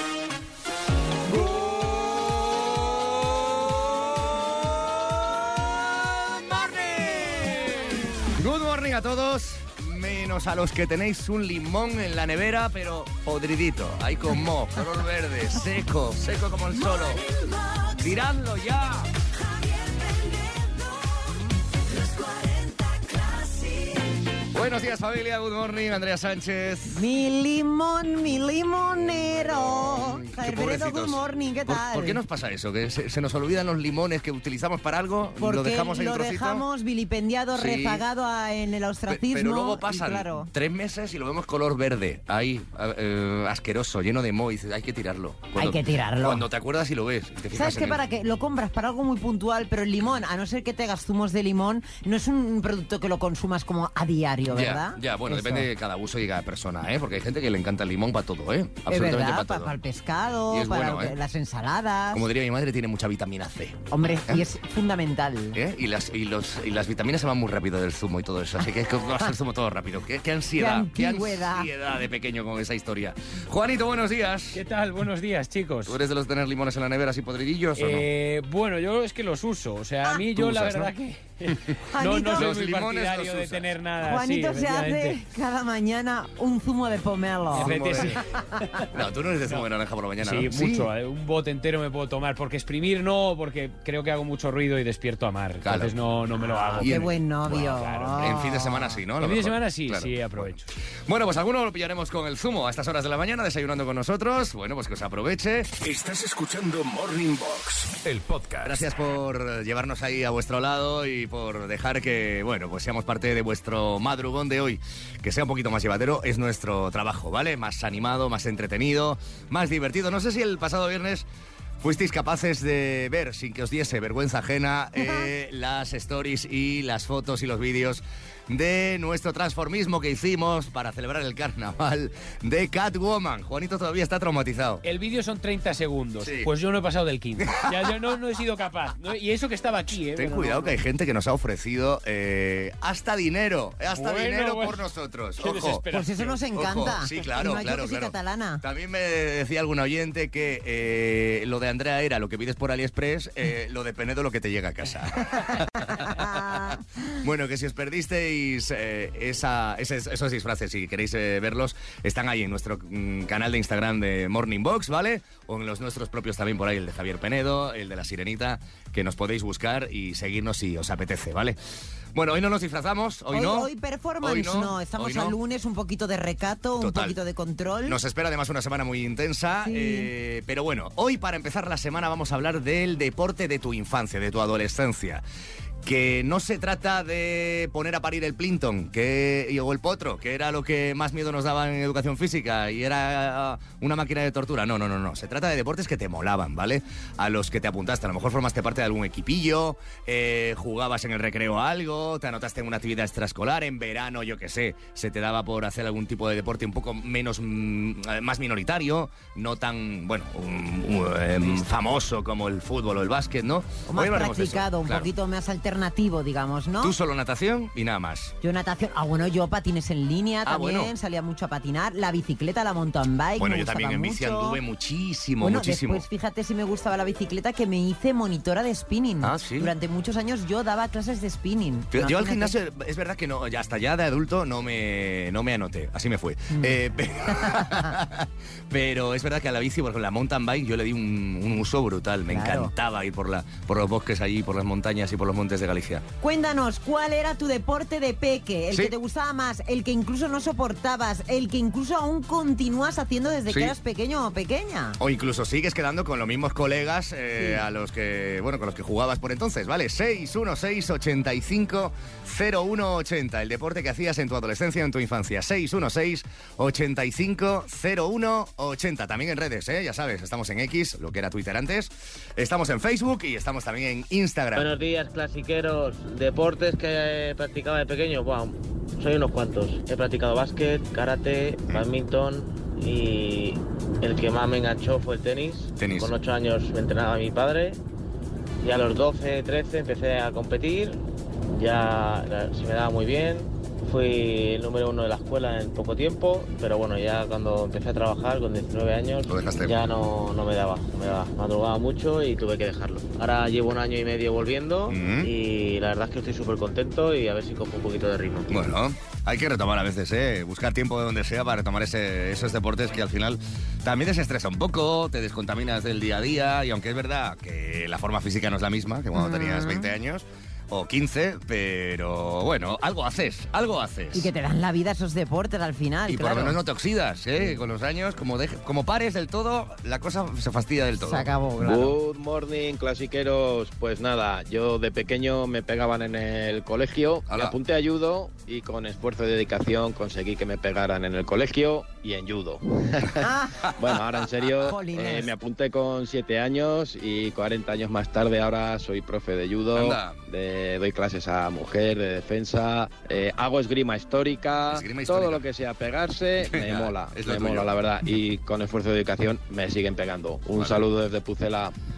Good morning a todos, menos a los que tenéis un limón en la nevera, pero podridito, ahí con moho, color verde, seco, seco como el solo. ¡Tiradlo ya! Buenos días familia, good morning, Andrea Sánchez. Mi limón, mi limonero. Javier Peredo, pobrecitos. good morning, ¿qué ¿Por, tal? por qué nos pasa eso? Que se, se nos olvidan los limones que utilizamos para algo, Porque lo dejamos ahí un lo trocito. dejamos vilipendiado, Sí. rezagado a- en el Pe- ostracismo. Pero luego y pasan claro. tres meses y lo vemos color verde, ahí, a- eh, asqueroso, lleno de moho, y dices, hay que tirarlo. Cuando- que tirarlo. Cuando te acuerdas y lo ves. y te fijas ¿Sabes en qué? él. Para que lo compras para algo muy puntual, pero el limón, a no ser que te hagas zumos de limón, no es un producto que lo consumas como a diario, Ya, ¿verdad? Ya, bueno, Eso. depende de cada uso y cada persona, ¿eh? Porque hay gente que le encanta el limón para todo, ¿eh? Es Absolutamente verdad, para para, todo. el pescado, Y es para bueno, ¿eh? las ensaladas. Como diría mi madre, tiene mucha vitamina C. Hombre, y es fundamental. ¿eh? Y, las, y, los, y las vitaminas se van muy rápido del zumo y todo eso, así que es que vas el zumo todo rápido. Qué, qué ansiedad, Qué antigüedad. ansiedad de pequeño con esa historia. Juanito, buenos días. ¿Qué tal? Buenos días, chicos. ¿Tú eres de los de tener limones en la nevera así podridillos o no? Eh, bueno, yo es que los uso. O sea, a mí Tú yo la usas, verdad ¿no? que. no, no Ah. Juanito. soy Los muy limones partidario los de usas. tener nada. Juanito Ah, sí, se hace efectivamente. cada mañana un zumo de pomelo. Efectivamente, No, tú no eres de zumo de naranja por la mañana, Sí, ¿no? Sí, mucho. eh, Un bote entero me puedo tomar. Porque exprimir no, porque creo que hago mucho ruido y despierto a mar. Claro. Ah, Entonces no, no me lo hago. Y Qué en- buen novio. Bueno, claro, En fin de semana sí, ¿no? A El lo fin de mejor. semana sí, Claro. sí, aprovecho. Bueno, pues alguno lo pillaremos con el zumo a estas horas de la mañana, desayunando con nosotros. Bueno, pues que os aproveche. Estás escuchando Morning Box, el podcast. Gracias por eh, llevarnos ahí a vuestro lado y por dejar que, bueno, pues seamos parte de vuestro madrugón de hoy. Que sea un poquito más llevadero es nuestro trabajo, ¿vale? Más animado, más entretenido, más divertido. No sé si el pasado viernes fuisteis capaces de ver, sin que os diese vergüenza ajena, eh, las stories y las fotos y los vídeos de nuestro transformismo que hicimos para celebrar el carnaval de Catwoman. Juanito todavía está traumatizado. El vídeo son 30 segundos. Sí. Pues yo no he pasado del 15. Ya, yo no, no he sido capaz. ¿no? Y eso que estaba aquí, ¿eh? Ten Pero cuidado no, que hay gente que nos ha ofrecido eh, hasta dinero, eh, hasta Bueno, dinero bueno. por nosotros. Qué Ojo. desesperación. Pues eso nos encanta. Ojo, sí, claro, Y más yo claro, que soy claro. catalana. También me decía algún oyente que eh, lo de Andrea era lo que pides por AliExpress, eh, lo de Penedo lo que te llega a casa. bueno, que si os perdisteis eh, esa- ese- esos disfraces, si queréis eh, verlos, están ahí en nuestro mm, canal de Instagram de Morning Box, ¿vale? O en los nuestros propios también por ahí, el de Javier Penedo, el de La Sirenita, que nos podéis buscar y seguirnos si os apetece, ¿vale? Bueno, hoy no nos disfrazamos, hoy, hoy, no. hoy performance Hoy no, hoy estamos no. al lunes, un poquito de recato, un Total. poquito de control. Nos espera además una semana muy intensa, Sí. eh, pero bueno, hoy para empezar la semana vamos a hablar del deporte de tu infancia, de tu adolescencia. Que no se trata de poner a parir el Plinton que, y- o el potro, que era lo que más miedo nos daba en educación física y era ah, una máquina de tortura. No, no, no, no. Se trata de deportes que te molaban, ¿vale? A los que te apuntaste. A lo mejor formaste parte de algún equipillo, eh, jugabas en el recreo a algo, te anotaste en una actividad extraescolar, en verano, yo qué sé, se te daba por hacer algún tipo de deporte un poco menos, mm, eh, más minoritario, no tan, bueno, um, um, em, famoso como el fútbol o el básquet, ¿no? O más Hoy hablaremos de eso, practicado, un claro. poquito más alternativo, digamos, ¿no? Tú solo natación y nada más. Yo natación, ah bueno, yo patines en línea Ah, también, bueno. salía mucho a patinar, la bicicleta, la mountain bike. bueno, me yo también en gustaba bici mucho. anduve muchísimo, bueno, muchísimo. después fíjate si me gustaba la bicicleta que me hice monitora de spinning. Ah, sí. Durante muchos años yo daba clases de spinning. Yo- Yo al Imagínate. gimnasio, es verdad que no, ya hasta ya de adulto no me, no me anoté, así me fue. Mm. Eh, pe- pero, es verdad que a la bici, por ejemplo, la mountain bike, yo le di un, un uso brutal. Me Claro. encantaba ir por, la, por los bosques allí, por las montañas y por los montes de Galicia. Cuéntanos, ¿cuál era tu deporte de peque? El Sí. que te gustaba más, el que incluso no soportabas, el que incluso aún continúas haciendo desde Sí. Oh, que eras pequeño o pequeña. O incluso sigues quedando con los mismos colegas eh, a los que, bueno, con los que jugabas por entonces, ¿vale? 616 85 0180, el deporte que hacías en tu adolescencia, en tu infancia. 616 85 0180, también en redes, ¿eh? Ya sabes, estamos en X, lo que era Twitter antes, estamos en Facebook y estamos también en Instagram. Buenos días, clasiqueros. Deportes que eh, practicaba de pequeño, wow, soy unos cuantos. He practicado básquet, karate, Mm. badminton y el que más me enganchó fue el tenis. Tenis. Con 8 años me entrenaba mi padre y a los 12, 13 empecé a competir. Ya la- se me daba muy bien. Fui el número uno de la escuela en poco tiempo, pero bueno, ya cuando empecé a trabajar con 19 años, Lo dejaste. ya no, no me daba, no me daba. Madrugaba mucho y tuve que dejarlo. Ahora llevo un año y medio volviendo Mm. y la verdad es que estoy súper contento y a ver si cojo un poquito de ritmo. Bueno, hay que retomar a veces, ¿eh? Buscar tiempo de donde sea para retomar ese- esos deportes que al final también desestresa un poco, te descontaminas del día a día y aunque es verdad que la forma física no es la misma que cuando tenías Mm. 20 años o 15, pero bueno, algo haces, algo haces. Y que te dan la vida esos deportes al final, Y por claro. lo menos no te oxidas, ¿eh? Con los años, como, deje- como pares del todo, la cosa se fastidia del todo. Se acabó, claro. Good morning, clasiqueros. Pues nada, yo de pequeño me pegaban en el colegio, me Ala. apunté a judo y con esfuerzo y dedicación conseguí que me pegaran en el colegio y en judo. Ah, Bueno, ahora en serio, Jolines. eh, me apunté con 7 años y 40 años más tarde ahora soy profe de judo, Anda. de- doy clases a mujer, de defensa, eh, hago esgrima histórica, Esgrima histórica. todo lo que sea pegarse me Venga, mola, es lo me tuyo. mola la verdad y con esfuerzo y dedicación me siguen pegando. Un Bueno. saludo desde Pucela.